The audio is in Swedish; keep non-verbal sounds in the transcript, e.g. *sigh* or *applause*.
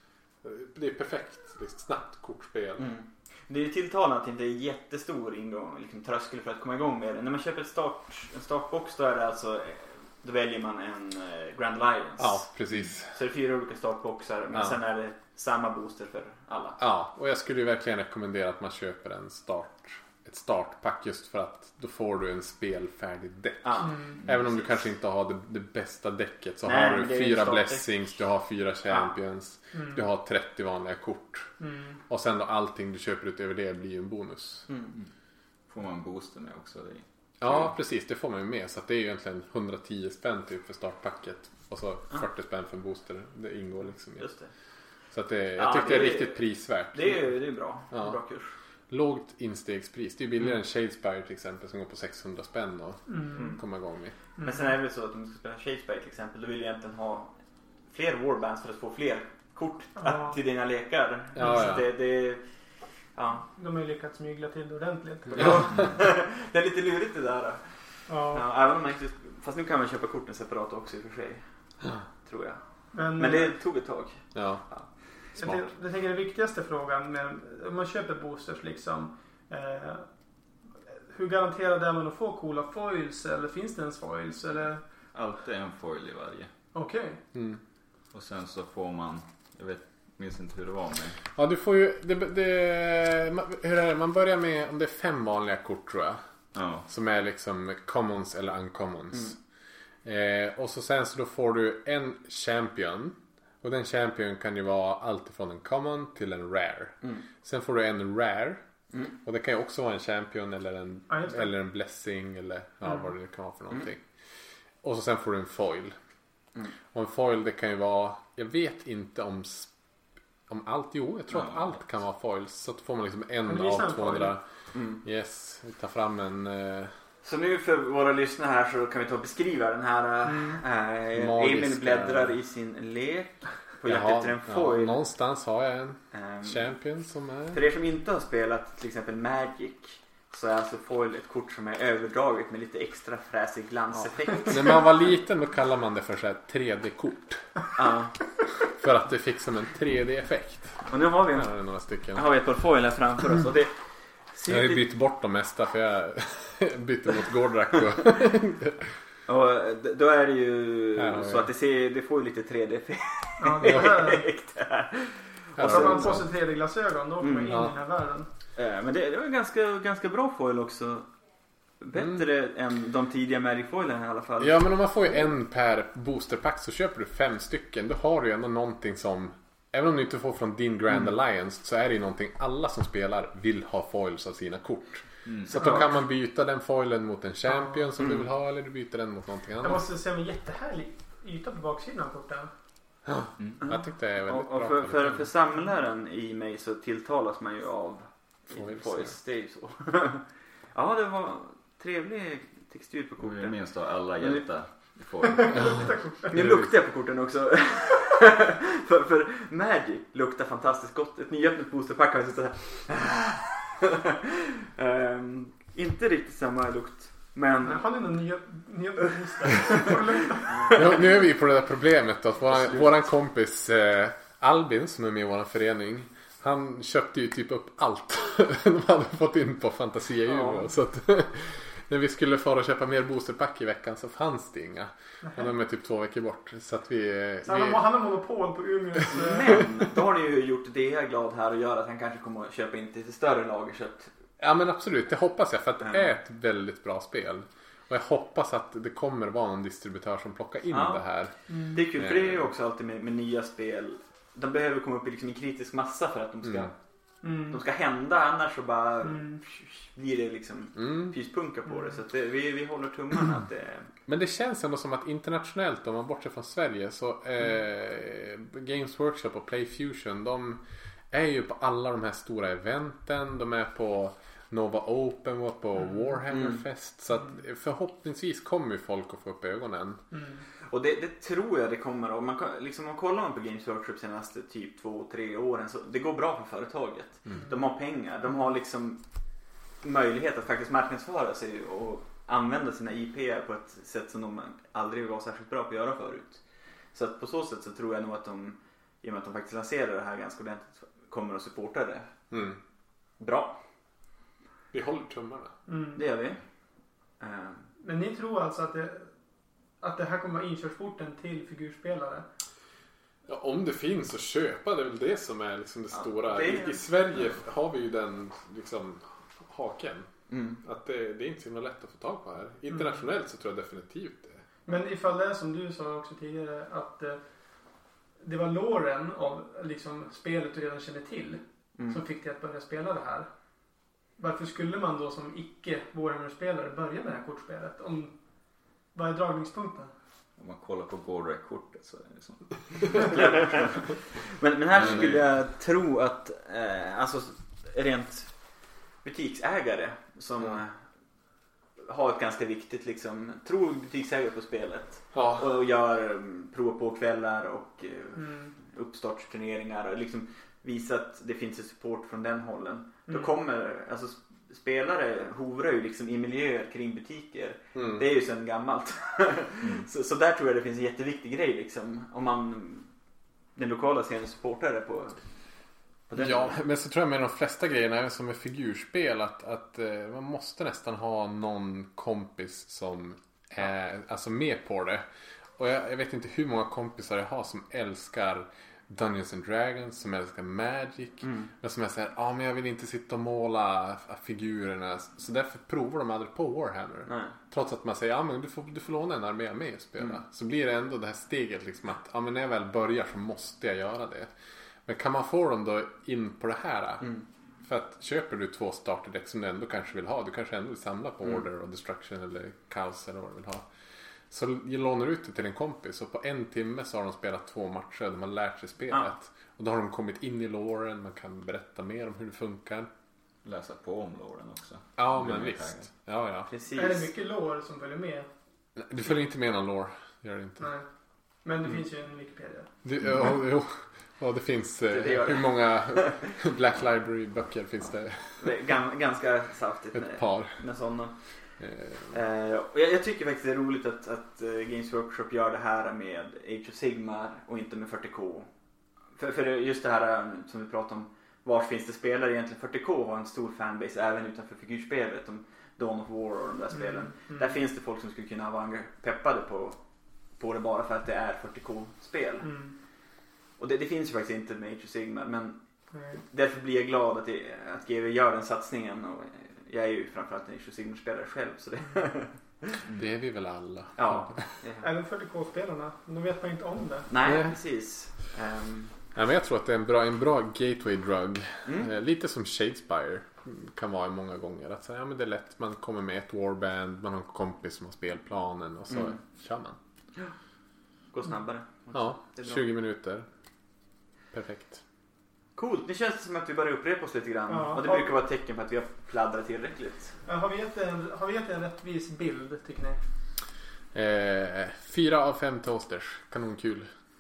Det är perfekt. Liksom, snabbt kortspel. Mm. Det är tilltalande att det inte är jättestor ingång, liksom tröskel för att komma igång med det. När man köper ett start, en startbox då är det alltså, eh, då väljer man en eh, Grand Alliance. Ja, precis. Så det är fyra olika startboxar men Ja. sen är det samma booster för alla. Ja, och jag skulle ju verkligen rekommendera att man köper en start, ett startpack just för att då får du en spelfärdig däck. Mm. Även om du kanske inte har det, det bästa däcket så Nej, har du fyra blessings, du har fyra champions, Mm. du har 30 vanliga kort. Mm. Och sen då allting du köper utöver det blir ju en bonus. Mm. Får man booster med också. Det. Ja, precis. Det får man ju med. Så att det är ju egentligen 110 spänn typ för startpacket. Och så 40 spänn för booster. Det ingår liksom i. Just det. Så att det, jag Ja, tycker det det är riktigt prisvärt. Det är, det är bra. Ja. Bra kurs. Lågt instegspris. Det är billigare än Shadespire till exempel som går på 600 spänn och Mm. komma igång med. Men sen är det väl så att om du ska spela Shadespire till exempel, då vill du egentligen ha fler warbands för att få fler kort Ja. till dina lekar. Ja, så ja. Det, det, ja. De har ju lyckats mygla till det ordentligt. Ja. *laughs* det är lite lurigt det där. Ja. Ja, även om man inte, fast nu kan man köpa korten separat också i och för sig. Tror jag. Men, Men det tog ett tag. Ja. Jag, Smart. tänker- jag tänker den viktigaste frågan med om man köper boosters liksom. Eh, hur garanterad är man att få coola foils eller finns det ens foils eller? Alltid en foil i varje. Okej. Mm. Och sen så får man, jag vet, minns inte hur det var med. Ja, du får ju... Det, det, man- hur är det? Man börjar med om det är fem vanliga kort tror jag. Ja, Som är liksom commons eller uncommons. Mm. Eh, och så sen så då får du en champion. Och den champion kan ju vara alltifrån en common till en rare. Mm. Sen får du en rare. Mm. Och det kan ju också vara en champion eller en, Ja, eller en blessing eller ja, Mm. vad det kan vara för någonting. Och så sen får du en foil. Mm. Och en foil det kan ju vara, jag vet inte om om allt, jo jag tror Ja. att allt kan vara foils. Så får man liksom en av en 200. Mm. Yes, vi tar fram en eh, Så nu för våra lyssnare här så kan vi ta och beskriva den här. Äh, Magiska- Emil bläddrar i sin lek på Jaha, efter en ja, foil. någonstans har jag en Ehm, champion som är... För er som inte har spelat till exempel Magic så är alltså foil ett kort som är överdraget med lite extra fräsig glanseffekt. När man var liten då kallade man det för så här 3D-kort. Ja. För att det fick som en 3D-effekt. Och nu har vi, en, har vi ett par foil här framför oss. Och det Jag har ju bytt bort de mesta för jag *laughs* bytte mot Gordrak och... *laughs* och då är det ju vi. så att det, ser, det får ju lite 3D-effekt Ja, det *laughs* Och så har man på sig sån. 3D-glasögon. Då åker man Mm, in ja. i den här världen. Eh, Men det, det var ganska, ganska bra foil också. Bättre Mm. än de tidiga Magic-foilen i alla fall. Ja men om man får ju en per boosterpack så köper du fem stycken. Då har du ju ändå någonting som... Även om du inte får från din Grand Mm. Alliance så är det ju någonting alla som spelar vill ha foils av sina kort. Mm. Så att då kan man byta den foilen mot en champion som Mm. du vill ha eller du byter den mot någonting Jag annat. måste säga en jättehärlig yta på baksidan av korten. Mm. Jag tyckte det är väldigt Och, och bra. för, för, för samlaren i mig så tilltalas man ju av Foils, foils. Det är ju så. *laughs* ja, det var trevlig textur på Och korten. minst av alla hjältar. *laughs* Nu luktar jag på korten också. *laughs* för, för Magic luktar fantastiskt gott. Ett nyöppnat boosterpack har jag suttit här. *laughs* Ehm, inte riktigt samma lukt. Men Men har ni några nya, nya booster? Ja, nu är vi på det där problemet att våran, våran kompis eh, Albin som är med i våran förening. Han köpte ju typ upp allt de hade fått in på Fantasia. Ja. Så att när vi skulle fara och köpa mer boosterpack i veckan så fanns det inga. Och de är typ två veckor bort. Så att vi... Så han, vi har, han har monopol på Umeås... *laughs* eh, Men då har ni ju gjort Dea glad här och gör att han kanske kommer att köpa in lite större lager kött. ja men absolut, det hoppas jag. För att det Ja. är ett väldigt bra spel. Och jag hoppas att det kommer vara någon distributör som plockar in Ja. det här. Det är kul för det är ju också alltid med, med nya spel. De behöver komma upp i liksom en kritisk massa för att de ska Mm. Mm. De ska hända annars så bara Mm. blir det liksom Mm. pyspunka på det. Så att det, vi, vi håller tummarna att det Men det känns ändå som att internationellt om man bortser från Sverige så eh, Games Workshop och Playfusion de är ju på alla de här stora eventen. De är på Nova Open och på Warhammer Mm. Fest. Så att förhoppningsvis kommer ju folk att få upp ögonen. Mm. Och det, det tror jag det kommer och man kan, liksom, om man kollar man på Games Workshop senaste typ två, tre åren så det går bra för företaget. De har pengar, de har liksom möjlighet att faktiskt marknadsföra sig och använda sina IP på ett sätt som de aldrig var särskilt bra på att göra förut. Så att på så sätt så tror jag nog att de, i och med att de faktiskt lanserar det här ganska ordentligt, kommer att supporta det Mm. bra. Vi håller tummarna. Mm. Det gör vi. Eh, Men ni tror alltså att det, att det här kommer vara inkörsporten till figurspelare? Ja, om det finns att köpa, det är väl det som är liksom det Ja, stora. det- I, I Sverige har vi ju den liksom haken. mm. Att det, det är inte så himla lätt att få tag på här. Internationellt så tror jag definitivt det. Men ifall det är som du sa också tidigare att eh, det var låren av liksom, spelet du redan känner till Mm. som fick dig att börja spela det här. Varför skulle man då som icke Warhammer-spelare börja med det här kortspelet? Om, vad är dragningspunkten? Om man kollar på Goldrek-kortet så är det så. *laughs* Men, men här skulle jag tro att eh, alltså rent butiksägare som eh, har ett ganska viktigt liksom, tror butiksägare på spelet Ja. och gör mm, prov på kvällar och eh, Mm. uppstartsturneringar och liksom visa att det finns en support från den hållen. Då Mm. kommer, alltså spelare hovrar ju liksom i miljöer kring butiker. Mm. Det är ju sedan gammalt. *laughs* så, så där tror jag det finns en jätteviktig grej liksom. Om man den lokala scenen supportar det på, på den Ja, men så tror jag med de flesta grejerna, även som med figurspel, att, att eh, man måste nästan ha någon kompis som är alltså med på det. Och jag, jag vet inte hur många kompisar jag har som älskar Dungeons and Dragons, som älskar Magic. Mm. Men som är såhär, ja ah, men jag vill inte sitta och måla figurerna. Så därför provar de aldrig på Warhammer. Nej. Trots att man säger, ja men du får, du får låna en armé med och spela. Mm. Så blir det ändå det här steget liksom att, ja men när jag väl börjar så måste jag göra det. Men kan man få dem då in på det här? Mm. För att köper du två starterdäck som du ändå kanske vill ha. Du kanske ändå vill samla på Mm. Order och Destruction eller Chaos eller vad du vill ha. Så lånar du ut det till en kompis och på en timme så har de spelat två matcher. De har lärt sig spelet. Ja. Och då har de kommit in i loren. Man kan berätta mer om hur det funkar. Läsa på om låren också. Ja Det men visst. Ja ja. Precis. Är det mycket lår som följer med? Du följer inte med någon lore. Gör det inte. Nej. Men det Mm. finns ju en Wikipedia. Du, ja, *laughs* jo. Ja, det finns. eh, Det- det det. hur många *laughs* Black Library-böcker finns det? Det är gan, ganska saftigt Ett med, par. med sådana. Eh, och jag, jag tycker faktiskt det är roligt att, att eh, Games Workshop gör det här med Age of Sigmar och inte med 40K. För, för just det här eh, som vi pratade om. Var finns det spelare egentligen? 40K har en stor fanbase även utanför figurspelet. Om Dawn of War och de där spelen. Mm. Där finns det folk som skulle kunna vara peppade på, på det bara för att det är 40K-spel. Mm. Och det, det finns ju faktiskt inte med Age of Sigmar. Men därför blir jag glad att, det, att GW gör den satsningen. Och jag är ju framförallt en Age of Sigmar-spelare själv. Så det, *laughs* det är vi väl alla. ja. Även 40K-spelarna. Då vet man inte om det. Nej, precis. Ehm, Ja, men jag tror att det är en bra, en bra gateway drug. Mm. Eh, lite som Shadespire kan vara många gånger. Att säga, ja, men det är lätt, man kommer med ett warband, man har en kompis som har spelplanen och så Mm. kör man. gå snabbare. Ja, Det är bra. 20 minuter. Perfekt. Coolt, nu känns det som att vi börjar upprepa oss lite grann. Ja. Och det brukar vara ett tecken på att vi har pladdrat tillräckligt. Ja, Har vi gett en, har vi gett en rättvis bild tycker ni? Eh, fyra av fem toasters. Kanonkul.